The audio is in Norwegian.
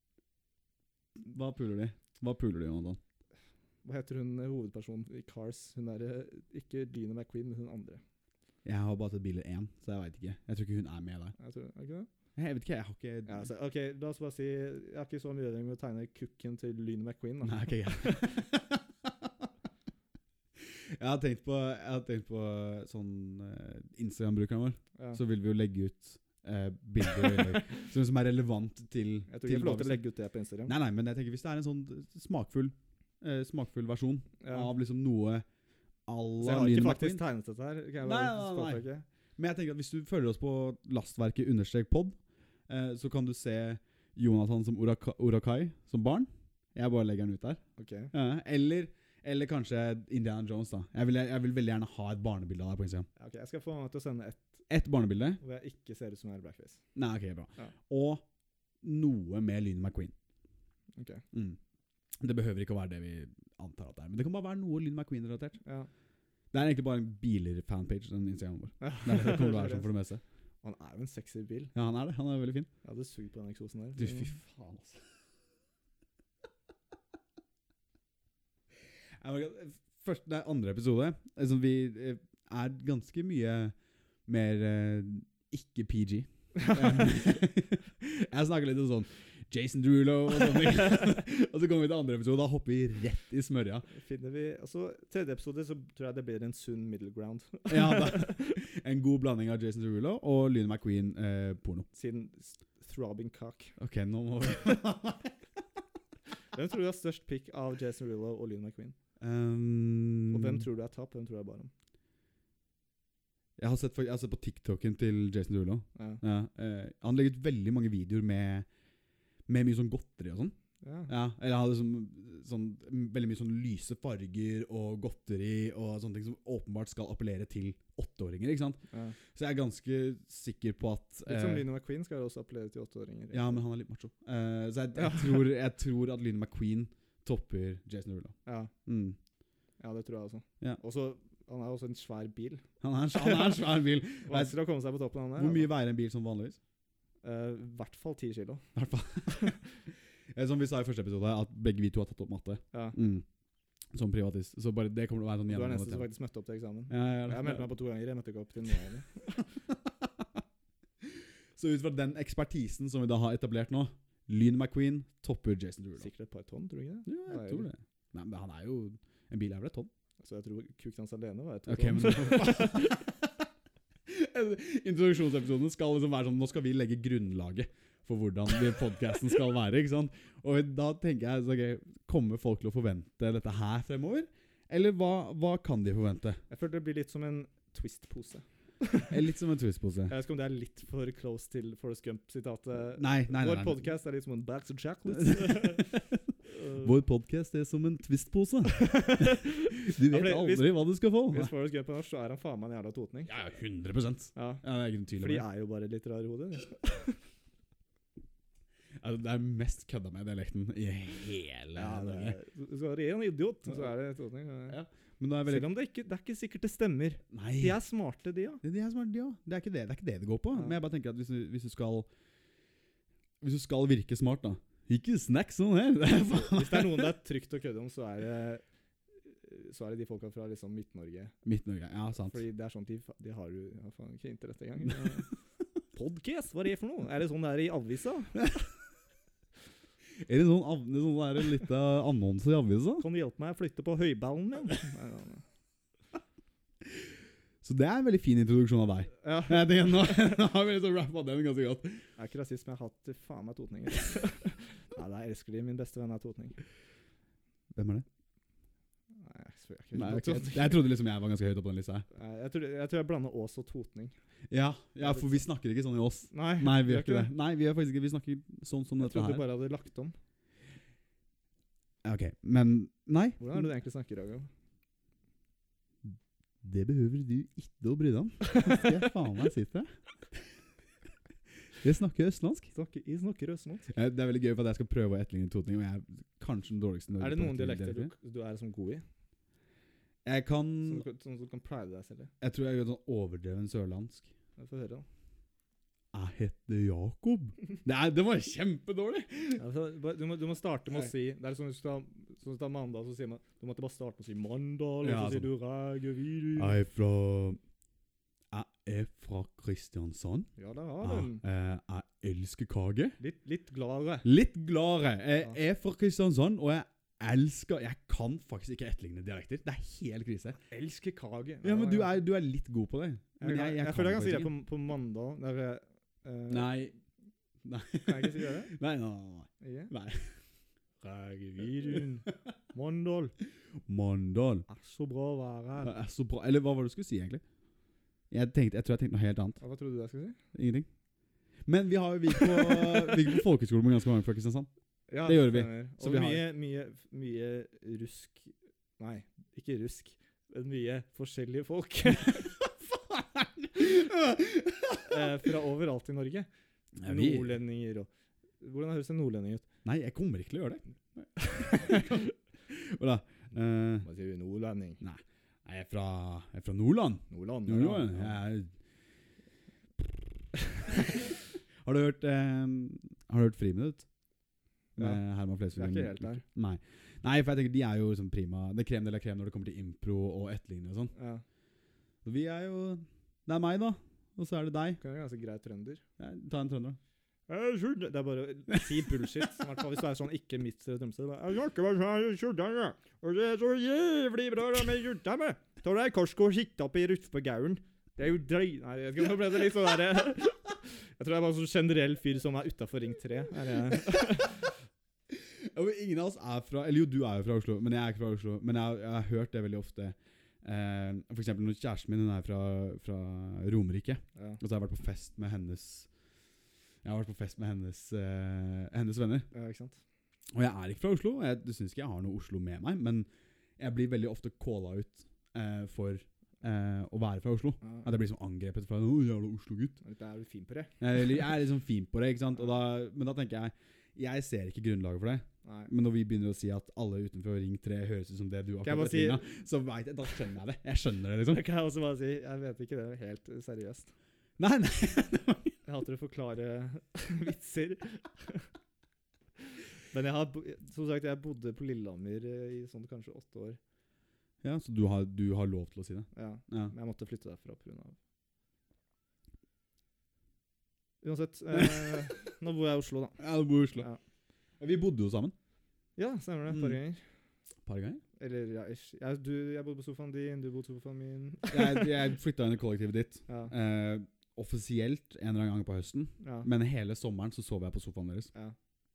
Hva puler de? Hva puler de, Jonathan? Hva heter hun eh, hovedpersonen i Cars? Hun er eh, ikke Dina McQueen, men hun andre. Jeg har bare tatt biler én, så jeg veit ikke. Jeg tror ikke hun er med der. Jeg tror, er ikke det? Jeg vet ikke, jeg har ikke Ja, altså, ok, La oss bare si Jeg har ikke så mye øving med å tegne kukken til Lyne McQueen. Da. Nei, ok, greit. Jeg har tenkt på, jeg har tenkt på sånn eh, Instagram-brukeren vår. Ja. Så vil vi jo legge ut eh, bilder og innlegg som, som er relevant til jeg tror ikke jeg får lov til å hva vi- legge ut det på Instagram. Nei, nei, men jeg tenker hvis det er en sånn smakfull, eh, smakfull versjon Ja. av liksom noe à Så la jeg har Lyden ikke av faktisk Queen. tegnet dette her. Kan jeg Nei, bare nei, nei, nei. påpeke. Men jeg tenker at hvis du følger oss på lastverket understrek pod, eh, så kan du se Jonathan som oraka- Orakai som barn. Jeg bare legger den ut der. Ok. Ja, eller Eller kanskje Indiana Jones, da. Jeg vil, jeg vil veldig gjerne ha et barnebilde av deg på Instagram. Ja, ok, Jeg skal få han til å sende et Ett barnebilde. hvor jeg ikke ser ut som jeg er blackface. Nei, ok, bra. Ja. Og noe med Lynet McQueen. Ok. Mm. Det behøver ikke å være det vi antar at det er, men det kan bare være noe Lynet McQueen-relatert. Ja. Det er egentlig bare en biler-fanpage, den Instagramen vår. Ja. Det er det det kommer til å være sånn for det meste. Han er jo en sexy bil. Ja, han er det. Han er veldig fin. Jeg hadde sugd på den eksosen der. Du, fy faen, altså. Jeg merker at Først, det er andre episode. Altså, vi eh, er ganske mye mer eh, ikke PG. Enn- jeg snakker litt om sånn Jason Drulo og sånne ting. og så kommer vi til andre episode, da hopper vi rett i smørja. Finner vi Altså, tredje episode så tror jeg det blir en sunn middle ground. Ja, da. En god blanding av Jason Drulo og Lyne McQueen eh, porno. Siden s- throbbing cock. Ok, nå må vi Hvem tror du har størst pick av Jason Rillo og Lyn McQueen? um, Og hvem tror du er tap, hvem tror du er barom? Jeg har sett, for, jeg har sett på TikToken til Jason Drulo. Ja. Ja, eh, han legger ut veldig mange videoer med, med mye sånn godteri og sånn. Ja. Ja, eller han hadde sånn, sånn, m- veldig mye sånn lyse farger og godteri og sånne ting som åpenbart skal appellere til åtteåringer. ikke sant? Ja. Så jeg er ganske sikker på at Litt som eh, Lyn McQueen skal også appellere til åtteåringer. Ja, men han er litt macho. Eh, så jeg, jeg, tror, jeg tror at Lyne McQueen topper Jason Rulo. Ja, Mm. ja, det tror jeg også. Ja. Og så han er også en svær bil. Han er en sv- han er en svær bil. Vanskelig å komme seg på toppen av den der. Hvor mye veier en bil som vanligvis? Eh, I hvert fall ti kilo. I hvert fall. Eh, som vi sa i første episode, at begge vi to har tatt opp matte. Ja. Mm. Som privatist. Så bare det kommer til å være sånn Du er den eneste som gjennomgående tema. faktisk møtte opp til eksamen. Ja, ja, ja. Jeg meldte meg på to ganger, jeg møtte ikke opp til noen av dem. Så ut fra den ekspertisen som vi da har etablert nå, Lyn McQueen topper Jason Derulo. Sikkert et par tonn, tror du ikke det? Ja, jeg tror det. Nei, men han er jo En bil er vel et tonn? Altså, jeg tror kuken hans alene var et Ok, men Introduksjonsepisoden skal liksom være sånn Nå skal vi legge grunnlaget for hvordan podkasten skal være. ikke sant? Og da tenker jeg så, ok, Kommer folk til å forvente dette her fremover? Eller hva, hva kan de forvente? Jeg føler det blir litt som en twist-pose. Eh, Litt som en twistpose. Jeg vet ikke om det er litt for close til Forrest Gump-sitatet. Nei, nei, nei. Vår nei. podcast er litt som en back to Vår Eh, podkast er som en twistpose. Du Ja, vet fordi hvis- aldri hva du skal få. Hvis Forrest Gump er norsk, så er han faen meg en jævla totning. Ja, ja, 100 ja, Ja. Det er ikke noen tvil For om de det. er jo bare litt rare i hodet. Altså, Det er mest kødda med dialekten i hele Ja, det Norge. er, så er det en idiot, så er det totning. Ja. Men da er veldig Selv om det ikke, det er ikke sikkert det stemmer. Nei. De er smarte, de, ja. Det, det, er smart, ja. det, er ikke det, det er ikke det det går på. Ja. Men jeg bare tenker at hvis du, hvis du skal Hvis du skal virke smart, da Ikke snakk sånn her! Det er faen Hvis det er noen det er trygt å kødde om, så er det, så er det de folka fra liksom Midt-Norge. Midt-Norge. Ja, sant. Fordi det er sånn de, fa- de har jo ja, faen ikke internett engang. Podcast, hva er det for noe? Er det sånn det er i avisa? Er det sånn, av- det er sånn der lita annonse i avisa? Kan du hjelpe meg å flytte på høyballen min? Nei, nei, nei. Så det er en veldig fin introduksjon av deg. Ja, Jeg tenker, nå, nå har vi liksom rappa den ganske godt. jeg er ikke rasist, men jeg har hatt faen meg totninger. Nei, det er elsker de. Min beste venn er totning. Hvem er det? Nei, jeg spør- jeg er ikke Nei, noe ok. jeg, totning. jeg trodde liksom jeg var ganske høyt oppe på den lista. her. Nei, Jeg tror, jeg tror jeg blander Ås og totning. Ja, ja, for vi snakker ikke sånn i oss. Nei, Nei, vi jeg gjør ikke det. Nei, vi gjør faktisk ikke Vi snakker sånn som Jeg dette trodde her. du bare hadde lagt om. Ok, men nei. Hvordan er det du egentlig snakker i dag? Det behøver du ikke å bry deg om. Det skal jeg faen meg si til deg. Jeg snakker østlandsk. Snakker, jeg snakker østnorsk. Eh, Det er veldig gøy for at jeg skal prøve å etterligne totning, og jeg er kanskje den dårligste i Norge Er det på noen dialekter du, etterligne du er som god i? Jeg kan Som du, kan- som du kan pride deg selv i? Jeg tror jeg gjør sånn overdreven sørlandsk. Jeg får høre, da. Jeg heter Jakob. Det, er, det var kjempedårlig! Ja, så bare- Du må, du må starte med å Nei. si Det er sånn hvis du tar, sånn hvis du tar mandag, så sier man Du måtte bare starte med å si mandal, og så Ja, sier sånn. du regevidu. Jeg er fra Jeg er fra Kristiansand. Ja, der har du den. Eh, jeg elsker kake. Litt, litt gladere. Litt gladere. Jeg Ja. er fra Kristiansand, og jeg elsker Jeg kan faktisk ikke etterligne dialekter. Det er helt krise. Elsker kage. Ja, men du er, du er litt god på det. Jeg, Men kan- jeg, føler jeg kan si det faktisk på, på mandal. Der, eh, ikke. Nei. Nei. Kan jeg ikke si det? Nei, nei, nei, Ikke? nei. Regevidun. Mandal. nei. Mandal. Er så bra å være her. Det er så bra. Eller hva var det du skulle si, egentlig? Jeg, tenkte, jeg tror jeg tenkte noe helt annet. Ja, Hva trodde du jeg skulle si? Ingenting. Men vi har jo vi gikk på, vi gikk på folkeskole med ganske mange fra Kristiansand. Ja, Det gjorde vi. stemmer. Så Og vi har- mye, mye, mye rusk Nei, ikke rusk. Men mye forskjellige folk eh, fra overalt i Norge. Ja, vi- Nordlendinger og Hvordan høres en nordlending ut? Nei, jeg kommer ikke til å gjøre det. Hva da? Eh, Hva sier du? Nordlending? nei, jeg er fra, jeg er fra Nordland. Nordland? Nordland. ja. Jeg er Har du hørt eh, Har du hørt Friminutt? Med Herman Vi er Flesvig. ikke helt der. Nei. Nei, for jeg tenker de er jo liksom prima Det er krem de la krem når det kommer til impro og etterligning og sånn. Ja. Så vi er jo Det er meg, da. Og så er det deg. Kan være ganske grei trønder. Ja, Ta en trønder, da. Eh, skjul- Det er bare å si bullshit. I hvert fall hvis du er sånn ikke midt i Tromsø. det er bare, «Jeg snakker bare sånn, «Stjørdal, ja. Og det er så jævlig bra det med Stjørdal, ja. Tar deg en korsk og sitter opp i Rutspegauren. Det er jo drøy... Nei, jeg vet ikke, nå ble det litt sånn der eh, Jeg tror det er bare en sånn generell fyr som er utafor Ring 3. Er det, Ja, men ingen av oss er fra Eller jo, du er jo fra Oslo, men jeg er ikke fra Oslo. Men jeg, jeg har hørt det veldig ofte. Eh, for eksempel når kjæresten min hun er fra, fra Romerike, ja. og så har Altså, jeg vært på fest med hennes Jeg har vært på fest med hennes, eh, hennes venner. ja, ikke sant? Og jeg er ikke fra Oslo, og jeg du syns ikke jeg har noe Oslo med meg, men jeg blir veldig ofte calla ut eh, for eh, å være fra Oslo. At Ja, jeg blir som angrepet fra en jævla Oslo-gutt. det er jo fin på det. Jeg, jeg er liksom fin på det, ikke sant? Og da, men da tenker jeg jeg ser ikke grunnlaget for det. Nei. Men når vi begynner å si at alle utenfor Ring 3 høres ut som det du Kan jeg akkurat bare si, si- så vet jeg, da skjønner jeg det. Jeg skjønner det, liksom. Jeg kan også bare si, jeg vet ikke det er helt seriøst. Nei, nei. Jeg hater å forklare vitser. Men jeg har, bo- som sagt, jeg bodde på Lillehammer eh, i sånn kanskje åtte år. Ja, Så du har, du har lov til å si det? Ja, Ja. men jeg måtte flytte derfra pga. Uansett, eh, nå bor jeg i Oslo, da. ja du bor i Oslo. Ja. Vi bodde jo sammen. Ja, stemmer det. Et par Mm. ganger. Et par ganger. Eller ja, ish. Jeg, du, jeg bodde på sofaen din, du bodde på sofaen min. Jeg, jeg flytta inn i kollektivet ditt. Ja, Eh, offisielt en eller annen gang på høsten, ja. men hele sommeren så sov jeg på sofaen deres. ja.